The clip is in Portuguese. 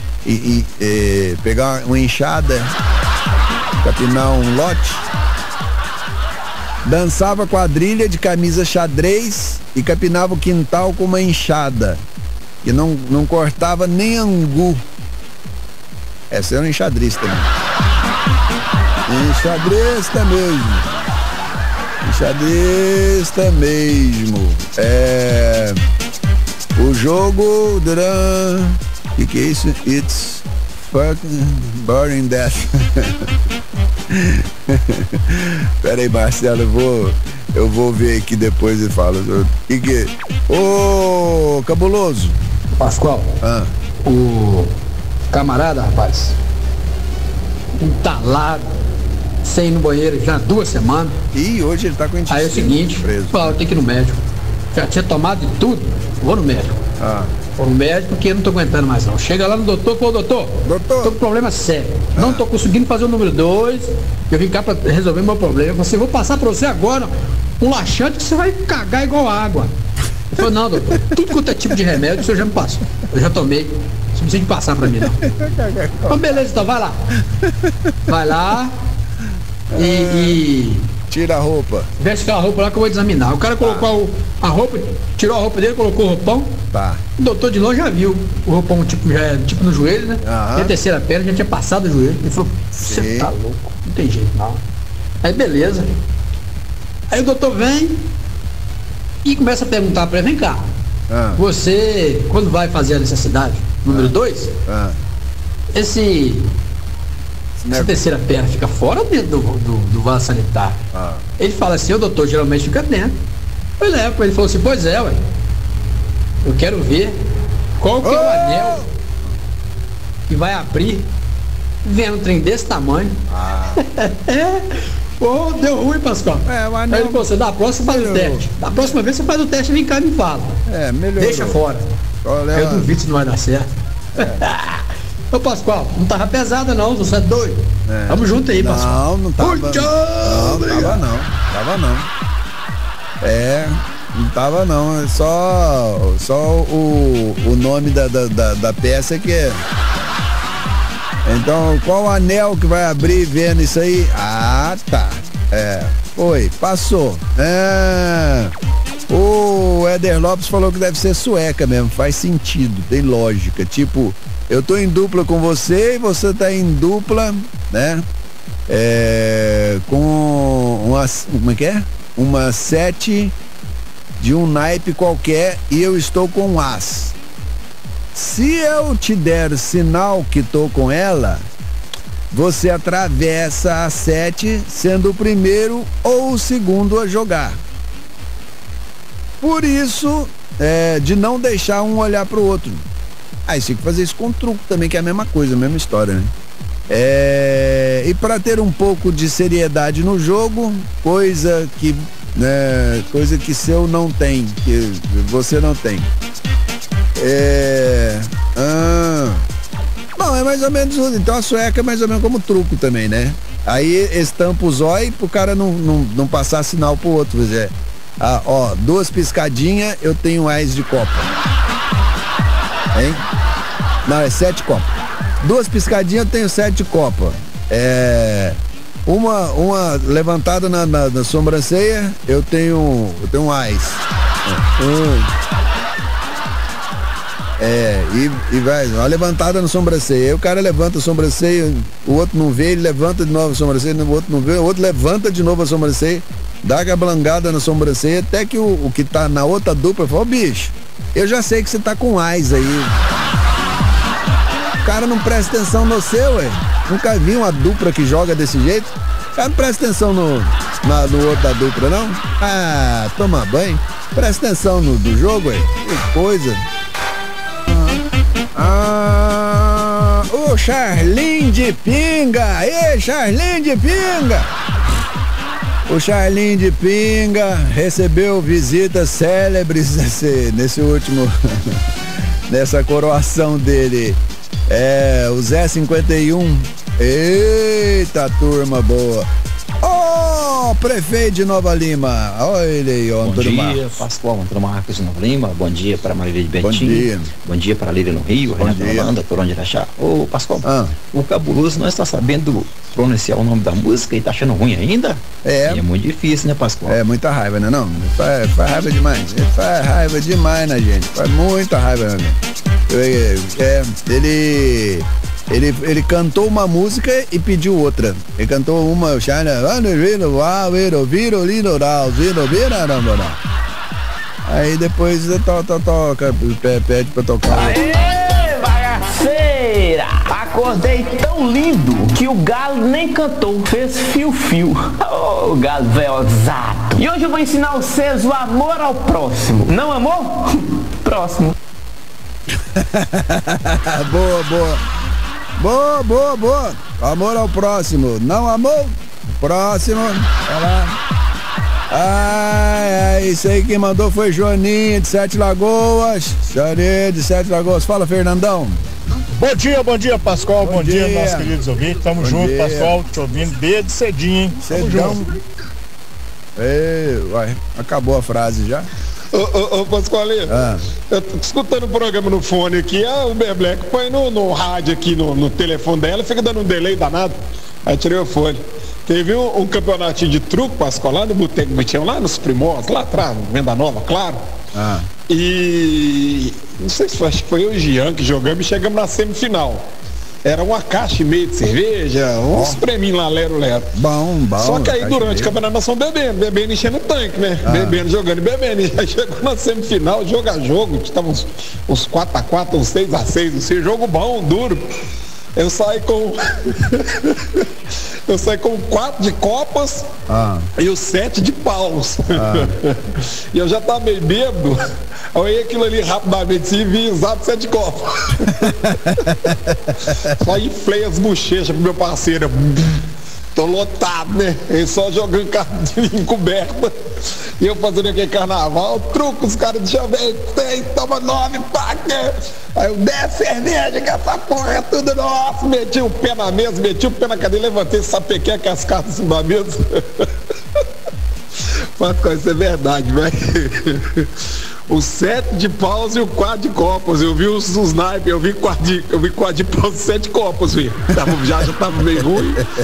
e, e, e, pegar uma enxada, capinar um lote, Dançava quadrilha de camisa xadrez e capinava o quintal com uma enxada. Que não, não cortava nem angu. Essa era um enxadrista também. Enxadrista mesmo. Enxadrista mesmo. É. O jogo. Duran, isso? It's fucking boring death. Pera aí, Marcelo, eu vou, eu vou ver aqui depois e falo. Que que... Ô, cabuloso. Pascoal. Ah. O camarada, rapaz, entalado, sem ir no banheiro já há duas semanas. E hoje ele tá com Aí é o seguinte, preso. fala, tem que ir no médico. Já tinha tomado de tudo, vou no médico. Ah. Vou no médico porque eu não tô aguentando mais não. Chega lá no doutor, falou, doutor, doutor, tô com problema sério. Não tô conseguindo fazer o número dois. Eu vim cá pra resolver meu problema. Você vou passar pra você agora um laxante que você vai cagar igual água. Eu falei, não, doutor, tudo quanto é tipo de remédio o senhor já me passou. Eu já tomei. Você não precisa de passar pra mim, não. Então beleza, então vai lá. Vai lá e, e Tira a roupa. veste aquela roupa lá que eu vou examinar. O cara colocou a, a roupa, tirou a roupa dele, colocou o roupão. Tá. O doutor de longe já viu o roupão tipo, já, é tipo no joelho, né? Aham. E a terceira perna já tinha passado o joelho. Ele falou, você tá louco, não tem jeito não. Aí beleza. Aí o doutor vem e começa a perguntar pra ele, vem cá, Ah. você, quando vai fazer a necessidade, número dois, Ah. esse. Essa terceira perna fica fora dentro do, do, do vaso sanitário? Ah. Ele fala assim, o doutor geralmente fica dentro. Eu levo, ele falou assim, pois é, ué. Eu quero ver qual que é o anel que vai abrir vendo um trem desse tamanho. é. Pô, deu ruim, Pascoal. É, o Aí anel. ele falou assim, da próxima faz o teste. Da próxima vez você faz o teste, vem cá e me fala. É, melhorou. Deixa fora. É Eu a- duvido se não vai dar certo. Ô Pascoal, não tava pesada não, você é doido. É. Tamo junto aí, Pascoal. Não, não tava. Não, obrigado. tava não. Tava não. É, não tava não. É só, só o, o nome da, da, da, da peça que é. Então, qual anel que vai abrir vendo isso aí? Ah, tá. É, foi, passou. É. O Éder Lopes falou que deve ser sueca mesmo, faz sentido, tem lógica. Tipo, eu tô em dupla com você e você tá em dupla, né? É, com uma, como é que é? Uma sete de um naipe qualquer e eu estou com um as. Se eu te der sinal que tô com ela, você atravessa a sete, sendo o primeiro ou o segundo a jogar. Por isso, é, de não deixar um olhar pro outro. Aí você tem que fazer isso com truco também, que é a mesma coisa, a mesma história, né? É, e para ter um pouco de seriedade no jogo, coisa que né, coisa que seu não tem, que você não tem. É, ah, bom, é mais ou menos, então a sueca é mais ou menos como truco também, né? Aí estampa o zóio pro cara não, não, não passar sinal pro outro, quer ah, ó, duas piscadinhas, eu tenho ais de copa. Hein? Não, é sete copas. Duas piscadinhas eu tenho sete copas. É. Uma, uma levantada na, na, na sobrancelha, eu tenho. Eu tenho um. É, e, e vai, uma levantada na sobrancelha. Aí o cara levanta a sobrancelha, o outro não vê, ele levanta de novo a sobrancelha, o outro não vê, o outro levanta de novo a sobrancelha, dá aquela blangada na sobrancelha, até que o, o que tá na outra dupla fala, ô bicho, eu já sei que você tá com ais aí. O cara não presta atenção no seu, ué. Nunca vi uma dupla que joga desse jeito. O cara não presta atenção no, na- no outro da dupla, não? Ah, toma banho. Presta atenção no do jogo, ué. Que coisa. Ah, o Charlin de Pinga! Ei, Charlin de Pinga! O Charlin de Pinga recebeu visitas célebres nesse, nesse último. nessa coroação dele. É, o Zé 51. Eita, turma boa. Pascoal, prefeito de Nova Lima. Olha aí, ó, Bom Antônio dia, Marcos. Pascoal Antônio Marcos de Nova Lima. Bom dia para Marília de Bom Betim. dia. Bom dia para Lília no Rio, Bom dia. Holanda, por onde ele achar. Ô, Pascoal, Ah. o Cabuloso não está sabendo pronunciar o nome da música e tá achando ruim ainda? É. E é muito difícil, né, Pascoal? É muita raiva, né? Não, faz, faz raiva demais. Faz raiva demais na gente. Faz muita raiva na gente. Eu- É, ele, ele, ele cantou uma música e pediu outra. Ele cantou uma, China. Aí depois to, to, toca, pe- pede pra tocar. Aê, bagaceira! Acordei tão lindo que o galo nem cantou, fez fio-fio. Ô, galo velozado. E hoje eu vou ensinar vocês o amor ao próximo. Não amor? Próximo. boa, boa. Boa, boa, boa. Amor ao próximo. Não amor? Próximo. Vai lá. Ai, ai, isso aí quem mandou foi Joaninha de Sete Lagoas. Joaninha de Sete Lagoas. Fala, Fernandão. Bom dia, bom dia, Pascoal. Bom, dia, dia. nossos queridos ouvintes. Tamo Bom junto, dia. Pascoal. Te ouvindo desde cedinho, hein? Tamo Cedão. junto. Ei, vai, acabou a frase já? Ô, ô, ô Pascoalinho, Ah. eu tô escutando o programa no fone aqui, a Uber Black põe no, no rádio aqui, no, no telefone dela, fica dando um delay danado. Aí tirei o fone. Teve um, um campeonatinho de truco, Pascoal, lá no Boteco Butião, lá nos primórdios, lá atrás, Venda Nova, claro. Ah. E não sei se foi, acho que foi eu e o Jean que jogamos e chegamos na semifinal. Era uma caixa e meia de cerveja, uns preminhos lá, lero, lero. Bom, bom. Só que aí durante o campeonato nós fomos bebendo, bebendo, enchendo o tanque, né? Ah. Bebendo, jogando e bebendo. E aí chegou na semifinal, jogo a jogo, tava uns, uns 4x4, uns 6x6, assim, jogo bom, duro. Eu saí com. eu saí com quatro de copas Ah. e os sete de paus. e eu já tava meio bêbado. Eu olhei aquilo ali rapidamente assim, e vi exato sete copas. Só inflei as bochechas pro meu parceiro. Tô lotado, né? Ele só jogando cartinha encoberta. E eu fazendo aquele carnaval, truco, os caras de ver, tem, toma nove, paca. Aí eu desce cerveja, que essa porra é tudo nosso. Meti o pé na mesa, meti o pé na cadeira, levantei, sapequei as cartas em cima da mesa. Mas isso é verdade, velho. O sete de paus e o quatro de copas. Eu vi os, os naipes, eu vi quatro de, eu vi quatro de paus e sete copas, filho. Tava, já, já tava meio ruim.